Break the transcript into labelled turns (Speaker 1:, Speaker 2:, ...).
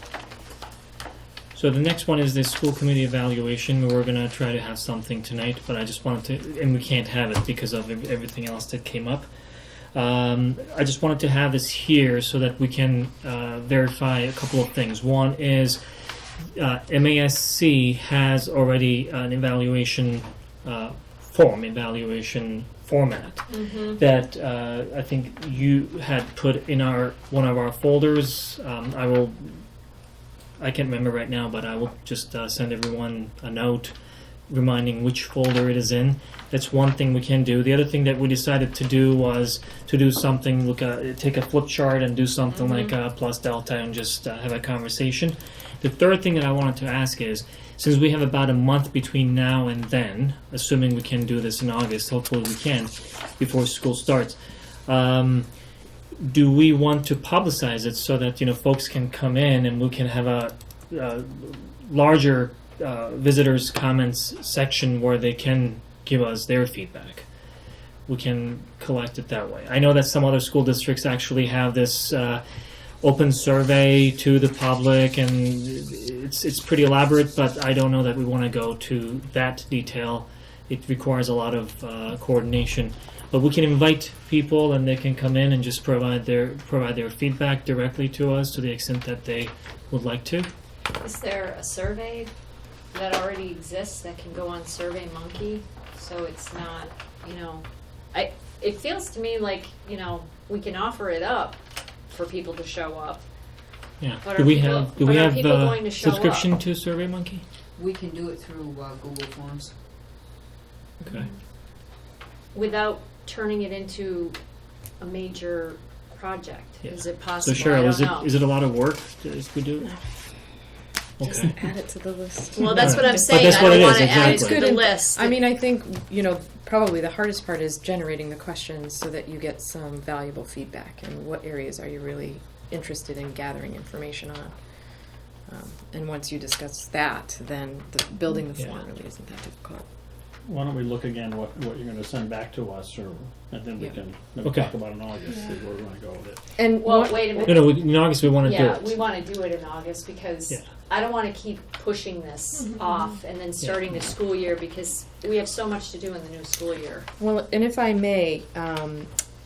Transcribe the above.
Speaker 1: So the next one is the school committee evaluation. We were gonna try to have something tonight, but I just wanted to, and we can't have it because of ev- everything else that came up. Um, I just wanted to have this here so that we can uh, verify a couple of things. One is uh, MASC has already an evaluation uh, form, evaluation format that uh, I think you had put in our one of our folders. Um, I will. I can't remember right now, but I will just uh, send everyone a note reminding which folder it is in. That's one thing we can do. The other thing that we decided to do was to do something, look at, take a flip chart and do something like uh, plus delta and just uh, have a conversation. The third thing that I wanted to ask is since we have about a month between now and then, assuming we can do this in August, hopefully we can, before school starts. Um, do we want to publicize it so that you know folks can come in and we can have a uh, larger uh, visitors comments section where they can give us their feedback? We can collect it that way. I know that some other school districts actually have this. Uh, open survey to the public, and it's it's pretty elaborate. But I don't know that we want to go to that detail. It requires a lot of uh, coordination. But we can invite people, and they can come in and just provide their provide their feedback directly to us to the extent that they would like to.
Speaker 2: Is there a survey that already exists that can go on Survey Monkey? So it's not, you know, I, it feels to me like, you know, we can offer it up for people to show up.
Speaker 1: Yeah.
Speaker 2: But
Speaker 1: do
Speaker 2: are
Speaker 1: we
Speaker 2: people-
Speaker 1: have do
Speaker 2: but
Speaker 1: we
Speaker 2: are
Speaker 1: have
Speaker 2: people
Speaker 1: uh,
Speaker 2: going to show
Speaker 1: subscription to SurveyMonkey?
Speaker 3: We can do it through uh, Google Forms.
Speaker 1: Okay.
Speaker 2: Without turning it into a major project. Is it
Speaker 1: So
Speaker 2: possible? I
Speaker 1: Cheryl, is
Speaker 2: don't
Speaker 1: it
Speaker 2: know.
Speaker 1: is it a lot of work if we do? Okay.
Speaker 4: Just add it to the list.
Speaker 2: Well, that's what I'm
Speaker 1: But
Speaker 2: saying.
Speaker 1: that's
Speaker 2: I
Speaker 1: what
Speaker 2: don't
Speaker 1: it is,
Speaker 2: want to add it
Speaker 1: exactly.
Speaker 2: to the list.
Speaker 4: I mean, I think, you know, probably the hardest part is generating the questions so that you get some valuable feedback and what areas are you really interested in gathering information on. Um, and once you discuss that, then the, building the
Speaker 1: Yeah.
Speaker 4: form really isn't that difficult.
Speaker 5: Why don't we look again what, what you're gonna send back to us or, and then we
Speaker 4: Yeah.
Speaker 5: can, maybe
Speaker 1: Okay.
Speaker 5: talk about it in August, see where we're gonna go with it.
Speaker 4: And
Speaker 2: Well,
Speaker 4: what-
Speaker 2: wait a minute.
Speaker 1: No, no. We, in August we want to
Speaker 2: Yeah,
Speaker 1: do it.
Speaker 2: we want to do it in August because
Speaker 1: Yeah.
Speaker 2: I don't want to keep pushing this off and then starting the school year because we have so much to do in the new school year.
Speaker 4: Well, and if I may, um,